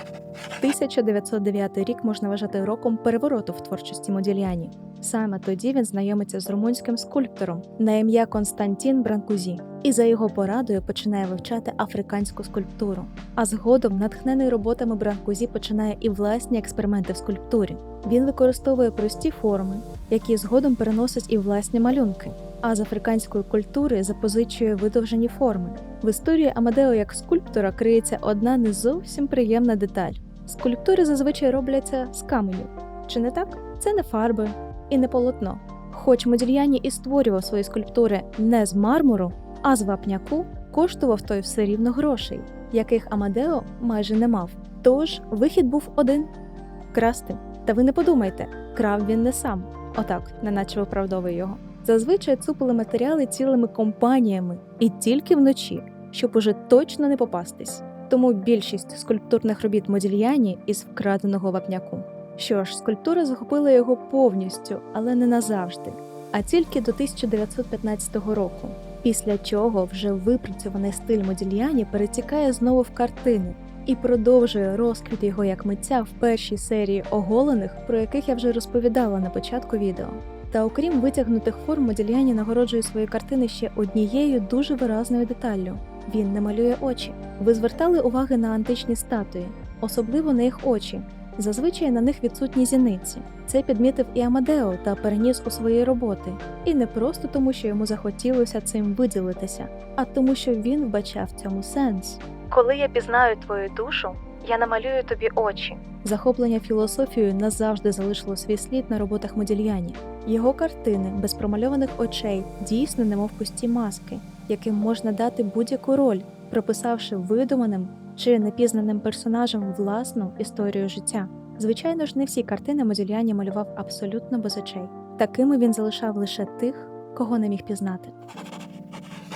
1909 рік можна вважати роком перевороту в творчості Модільяні. Саме тоді він знайомиться з румунським скульптором на ім'я Константін Бранкузі і за його порадою починає вивчати африканську скульптуру. А згодом, натхнений роботами Бранкузі, починає і власні експерименти в скульптурі. Він використовує прості форми, які згодом переносить і власні малюнки. А з африканської культури запозичує видовжені форми. В історії Амадео як скульптора криється одна не зовсім приємна деталь. Скульптури зазвичай робляться з каменю. Чи не так? Це не фарби і не полотно. Хоч Модільяні і створював свої скульптури не з мармуру, а з вапняку, коштував той все рівно грошей, яких Амадео майже не мав. Тож вихід був один красти. Та ви не подумайте, крав він не сам, отак, неначе виправдовує його. Зазвичай цупили матеріали цілими компаніями і тільки вночі, щоб уже точно не попастись. Тому більшість скульптурних робіт Модільяні із вкраденого вапняку. Що ж, скульптура захопила його повністю, але не назавжди, а тільки до 1915 року. Після чого вже випрацьований стиль Модільяні перетікає знову в картини і продовжує розквіт його як митця в першій серії оголених, про яких я вже розповідала на початку відео. Та окрім витягнутих форм, Модільяні нагороджує свої картини ще однією дуже виразною деталлю. Він не малює очі. Ви звертали уваги на античні статуї, особливо на їх очі. Зазвичай на них відсутні зіниці. Це підмітив і Амадео та переніс у свої роботи. І не просто тому, що йому захотілося цим виділитися, а тому, що він вбачав в цьому сенс. Коли я пізнаю твою душу, Я намалюю тобі очі. Захоплення філософією назавжди залишило свій слід на роботах Модільяні. Його картини без промальованих очей дійсно немов пусті маски, яким можна дати будь-яку роль, прописавши видуманим чи непізнаним персонажем власну історію життя. Звичайно ж, не всі картини Модільяні малював абсолютно без очей. Такими він залишав лише тих, кого не міг пізнати.